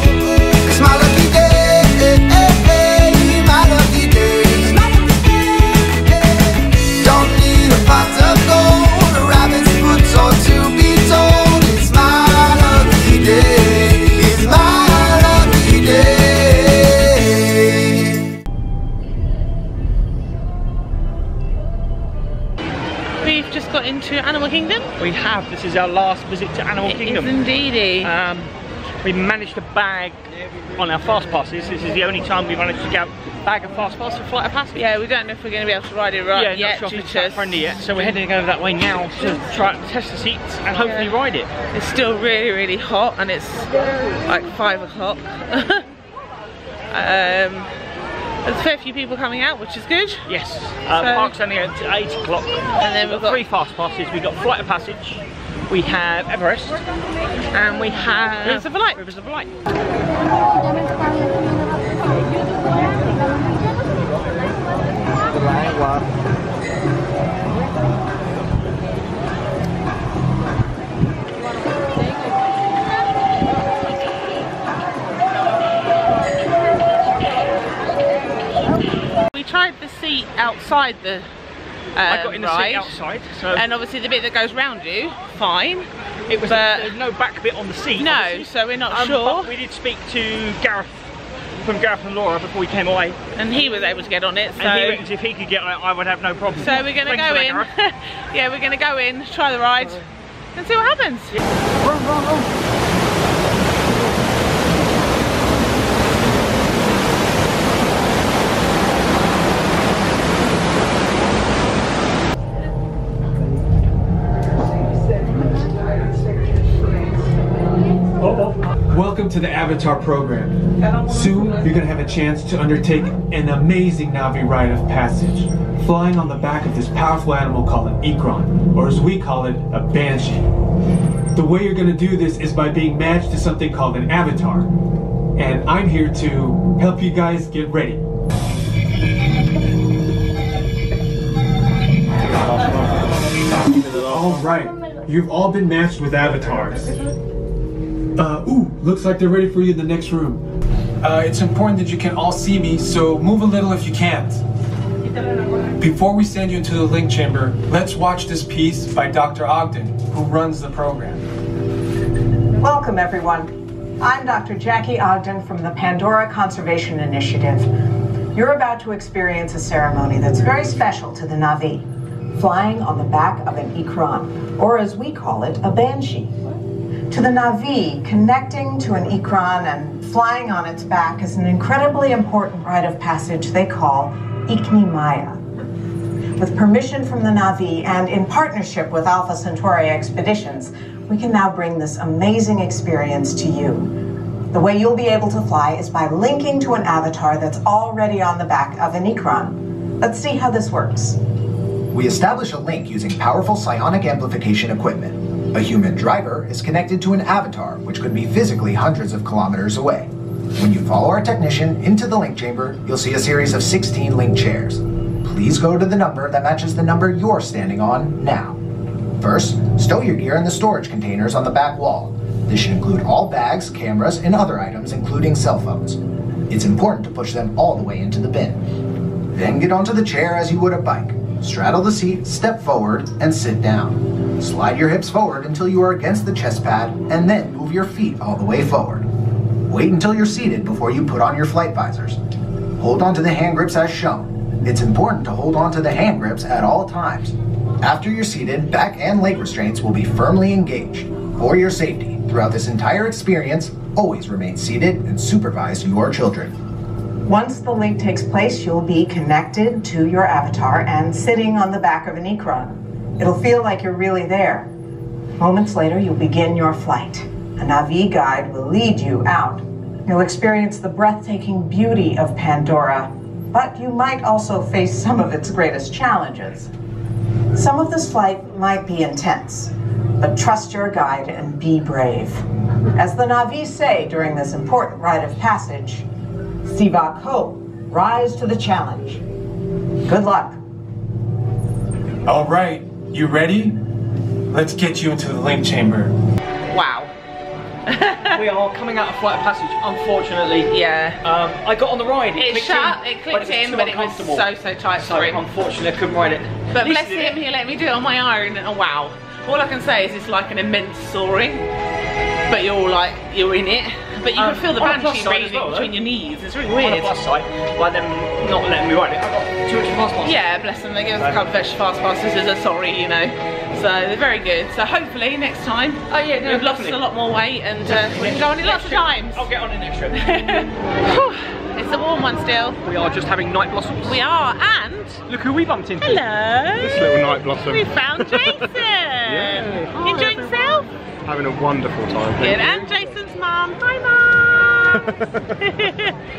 We've just got into Animal Kingdom. We have. This is our last visit to Animal It Kingdom. is indeedy. Um, we managed to bag on our fast passes. This is the only time we managed to get bag a fast pass for Flight of Passage. yeah, we don't know if we're going to be able to ride it right yeah, yet. not sure if it's friendly yet. So we're heading over that way now to try to test the seats and hopefully Yeah. ride it. It's still really, really hot and it's like five o'clock. um, there's a fair few people coming out, which is good. Yes. Uh, So- park's only at eight o'clock. And then we've got three fast passes. We've got Flight of Passage. We have Everest, and we have Rivers of Light. Rivers of Light. We tried the seat outside the um, I got in the ride, seat outside, so and obviously the bit that goes round you, fine. it was but- no back bit on the seat. No, obviously. so we're not Um, sure. We did speak to Gareth from Gareth and Laura before we came away, And he was able to get on it, so. and he reckons if he could get on it, I would have no problem. So we're gonna go in. Yeah, we're gonna go in, try the ride, and see what happens. Welcome to the Avatar program. Soon, you're going to have a chance to undertake an amazing Navi rite of passage, flying on the back of this powerful animal called an Ikran, or as we call it, a Banshee. The way you're going to do this is by being matched to something called an Avatar. And I'm here to help you guys get ready. All right, you've all been matched with avatars. Uh, ooh, looks like they're ready for you in the next room. Uh, it's important that you can all see me, so move a little if you can't. Before we send you into the link chamber, let's watch this piece by Dr. Ogden, who runs the program. Welcome, everyone. I'm Dr. Jackie Ogden from the Pandora Conservation Initiative. You're about to experience a ceremony that's very special to the Navi flying on the back of an Ikran, or as we call it, a Banshee. To the Navi, connecting to an Ikran and flying on its back is an incredibly important rite of passage they call Iknimaya. With permission from the Navi and in partnership with Alpha Centauri Expeditions, we can now bring this amazing experience to you. The way you'll be able to fly is by linking to an avatar that's already on the back of an Ikran. Let's see how this works. We establish a link using powerful psionic amplification equipment. A human driver is connected to an avatar, which could be physically hundreds of kilometers away. When you follow our technician into the link chamber, you'll see a series of 16 link chairs. Please go to the number that matches the number you're standing on now. First, stow your gear in the storage containers on the back wall. This should include all bags, cameras, and other items, including cell phones. It's important to push them all the way into the bin. Then get onto the chair as you would a bike. Straddle the seat, step forward, and sit down. Slide your hips forward until you are against the chest pad, and then move your feet all the way forward. Wait until you're seated before you put on your flight visors. Hold on to the hand grips as shown. It's important to hold on to the hand grips at all times. After you're seated, back and leg restraints will be firmly engaged. For your safety, throughout this entire experience, always remain seated and supervise your children. Once the link takes place, you'll be connected to your avatar and sitting on the back of an Ikran. It'll feel like you're really there. Moments later, you'll begin your flight. A Navi guide will lead you out. You'll experience the breathtaking beauty of Pandora, but you might also face some of its greatest challenges. Some of this flight might be intense, but trust your guide and be brave. As the Navi say during this important rite of passage, Sivak rise to the challenge. Good luck. All right, you ready? let's get you into the link chamber. Wow. we are coming out of Flight of Passage, unfortunately. Yeah. Um, I got on the ride. It clicked shut, in, it clicked was in, but it was so, so tight So for him. unfortunately, I couldn't ride it. But bless him, it. he let me do it on my own. Oh, wow. All I can say is it's like an immense soaring, but you're all like, you're in it. But you Um, can feel the on banshee side as breathing well, though. between your knees. It's really On the weird. plus side, by them not letting me ride it, I got two extra fast passes. Yeah, bless them. They give us a couple of extra fast passes as a sorry, you know. So they're very good. So hopefully next time, Oh yeah, no, we've lost a lot more weight and uh, we can go on it lots of times. I'll get on it next trip. It's a warm one still. we are just having night blossoms. We are, and Look who we bumped into. hello. This little night blossom. We found Jason. Hi, Enjoying everyone. yourself? Having a wonderful time. Good. And Jason's mum. Hi, mum.